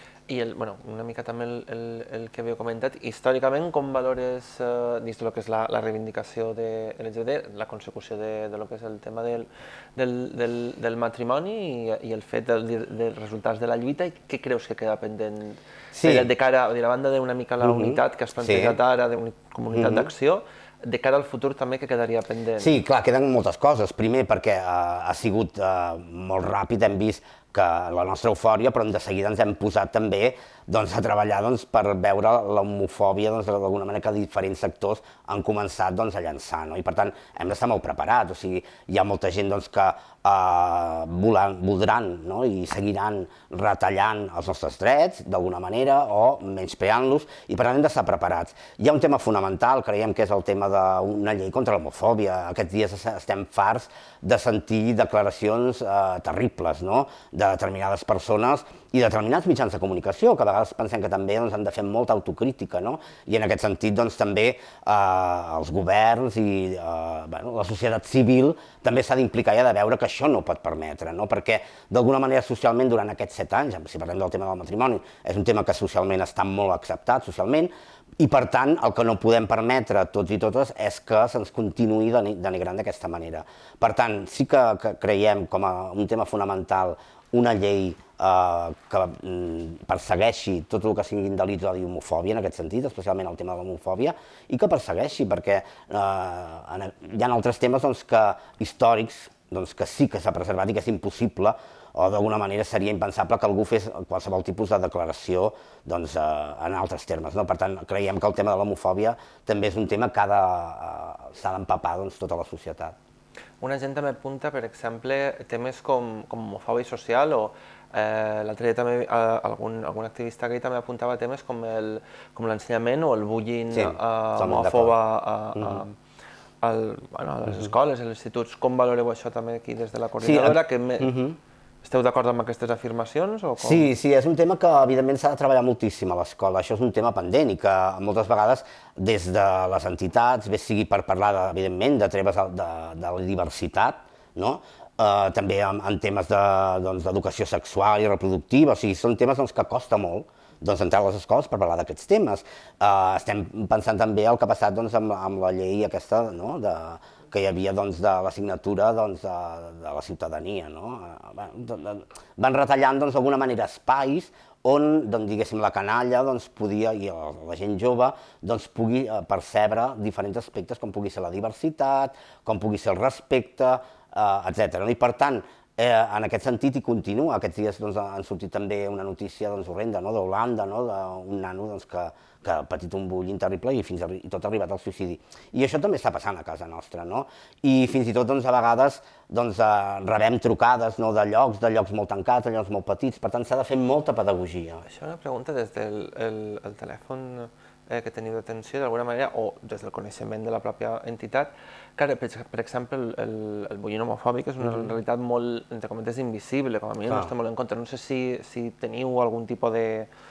I el, bueno, una mica també el, el, el que havia comentat, històricament com valores eh, dins del que és la, la reivindicació de l'LGTB, la consecució de, de lo que és el tema del, del, del, del matrimoni i, i el fet dels de, de resultats de la lluita i què creus que queda pendent sí. de, de cara, de la banda d'una mica la uh mhm. -huh. unitat que has plantejat sí. ara, d'una comunitat uh mhm. -huh. d'acció, de cara al futur també que quedaria pendent? Sí, clar, queden moltes coses. Primer perquè uh, ha sigut uh, molt ràpid, hem vist que la nostra eufòria, però de seguida ens hem posat també doncs, a treballar doncs, per veure l'homofòbia doncs, manera que diferents sectors han començat doncs, a llançar. No? I per tant hem d'estar molt preparats, o sigui, hi ha molta gent doncs, que eh, volan, voldran no? i seguiran retallant els nostres drets d'alguna manera o menyspreant-los i per tant hem d'estar preparats. Hi ha un tema fonamental, creiem que és el tema d'una llei contra l'homofòbia. Aquests dies estem farts de sentir declaracions eh, terribles, no? de determinades persones i determinats mitjans de comunicació, que a vegades pensem que també doncs, han de fer molta autocrítica, no? I en aquest sentit, doncs, també eh, els governs i eh, bueno, la societat civil també s'ha d'implicar i ha de veure que això no pot permetre, no? Perquè, d'alguna manera, socialment, durant aquests set anys, si parlem del tema del matrimoni, és un tema que socialment està molt acceptat, socialment, i per tant el que no podem permetre tots i totes és que se'ns continuï denigrant d'aquesta manera. Per tant, sí que, que creiem com a un tema fonamental una llei eh, que mm, persegueixi tot el que siguin delits d'odi homofòbia en aquest sentit, especialment el tema de l'homofòbia, i que persegueixi, perquè eh, hi ha altres temes doncs, que, històrics doncs, que sí que s'ha preservat i que és impossible o d'alguna manera seria impensable que algú fes qualsevol tipus de declaració doncs, eh, en altres termes. No? Per tant, creiem que el tema de l'homofòbia també és un tema que eh, s'ha d'empapar doncs, tota la societat. Una gent també apunta, per exemple, temes com, com homofòbia social o eh, l'altre dia també eh, algun, algun activista gay també apuntava temes com l'ensenyament o el bullying sí, eh, homòfob a, a, -hmm. al, bueno, a les mm -hmm. escoles, als instituts. Com valoreu això també aquí des de la coordinadora? Sí, que me... mm -hmm. Esteu d'acord amb aquestes afirmacions? O com? Sí, sí, és un tema que evidentment s'ha de treballar moltíssim a l'escola. Això és un tema pendent i que moltes vegades des de les entitats, bé sigui per parlar, de, evidentment, de treves de, de, de la diversitat, no? eh, també en, en temes d'educació doncs, sexual i reproductiva, o sigui, són temes doncs, que costa molt doncs, entrar a les escoles per parlar d'aquests temes. Eh, estem pensant també el que ha passat doncs, amb, amb la llei aquesta no? de, que hi havia doncs, de la signatura doncs, de, de la ciutadania. No? Eh, van retallant doncs, d'alguna manera espais on doncs, diguéssim, la canalla doncs, podia, i la, la gent jove doncs, pugui eh, percebre diferents aspectes com pugui ser la diversitat, com pugui ser el respecte, eh, etc. I per tant, eh, en aquest sentit i continua. Aquests dies doncs, han sortit també una notícia doncs, horrenda no? d'Holanda, no? d'un nano doncs, que, que ha patit un bullying terrible i, fins a, i tot ha arribat al suïcidi. I això també està passant a casa nostra, no? I fins i tot doncs, a vegades doncs, eh, rebem trucades no? de llocs, de llocs molt tancats, de llocs molt petits, per tant s'ha de fer molta pedagogia. Això és una pregunta des del el, el telèfon eh, que teniu d'atenció d'alguna manera o des del coneixement de la pròpia entitat, que per, per exemple el, el, el bullying homofòbic és una mm -hmm. realitat molt, entre cometes, invisible, com a mi no està molt en compte. No sé si, si teniu algun tipus de,